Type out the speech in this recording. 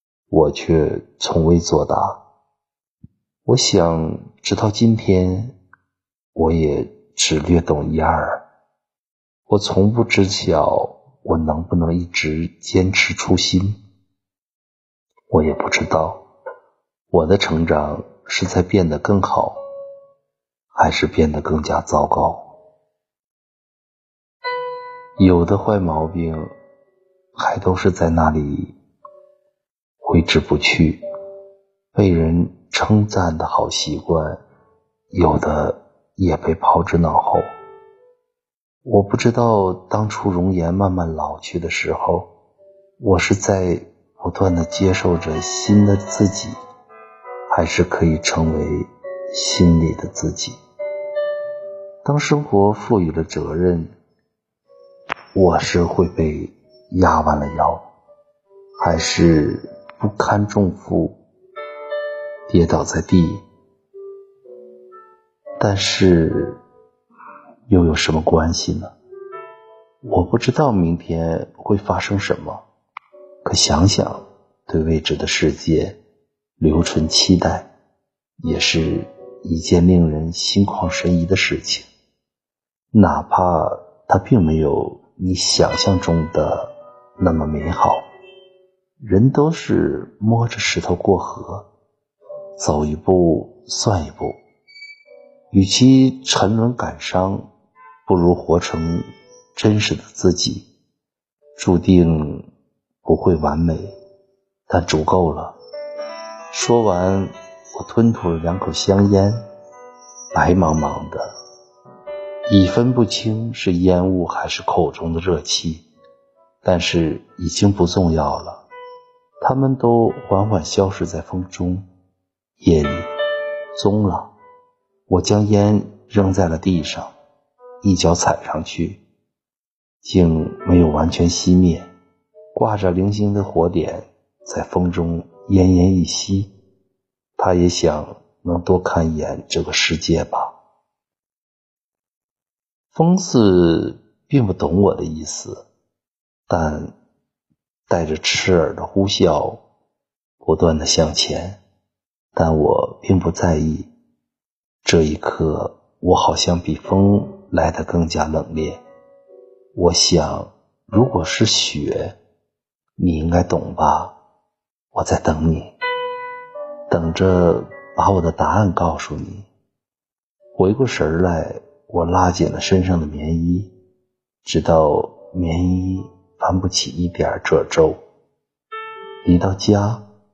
我却从未作答。我想，直到今天，我也只略懂一二。我从不知晓我能不能一直坚持初心。我也不知道，我的成长是在变得更好，还是变得更加糟糕。有的坏毛病，还都是在那里挥之不去；被人称赞的好习惯，有的也被抛之脑后。我不知道当初容颜慢慢老去的时候，我是在不断的接受着新的自己，还是可以成为心里的自己。当生活赋予了责任。我是会被压弯了腰，还是不堪重负跌倒在地？但是又有什么关系呢？我不知道明天会发生什么，可想想对未知的世界留存期待，也是一件令人心旷神怡的事情。哪怕它并没有。你想象中的那么美好，人都是摸着石头过河，走一步算一步。与其沉沦感伤，不如活成真实的自己。注定不会完美，但足够了。说完，我吞吐了两口香烟，白茫茫的。已分不清是烟雾还是口中的热气，但是已经不重要了。他们都缓缓消失在风中。夜里，终了。我将烟扔在了地上，一脚踩上去，竟没有完全熄灭，挂着零星的火点在风中奄奄一息。他也想能多看一眼这个世界吧。风似并不懂我的意思，但带着刺耳的呼啸，不断的向前。但我并不在意。这一刻，我好像比风来得更加冷冽。我想，如果是雪，你应该懂吧？我在等你，等着把我的答案告诉你。回过神来。我拉紧了身上的棉衣，直到棉衣翻不起一点褶皱。离到家，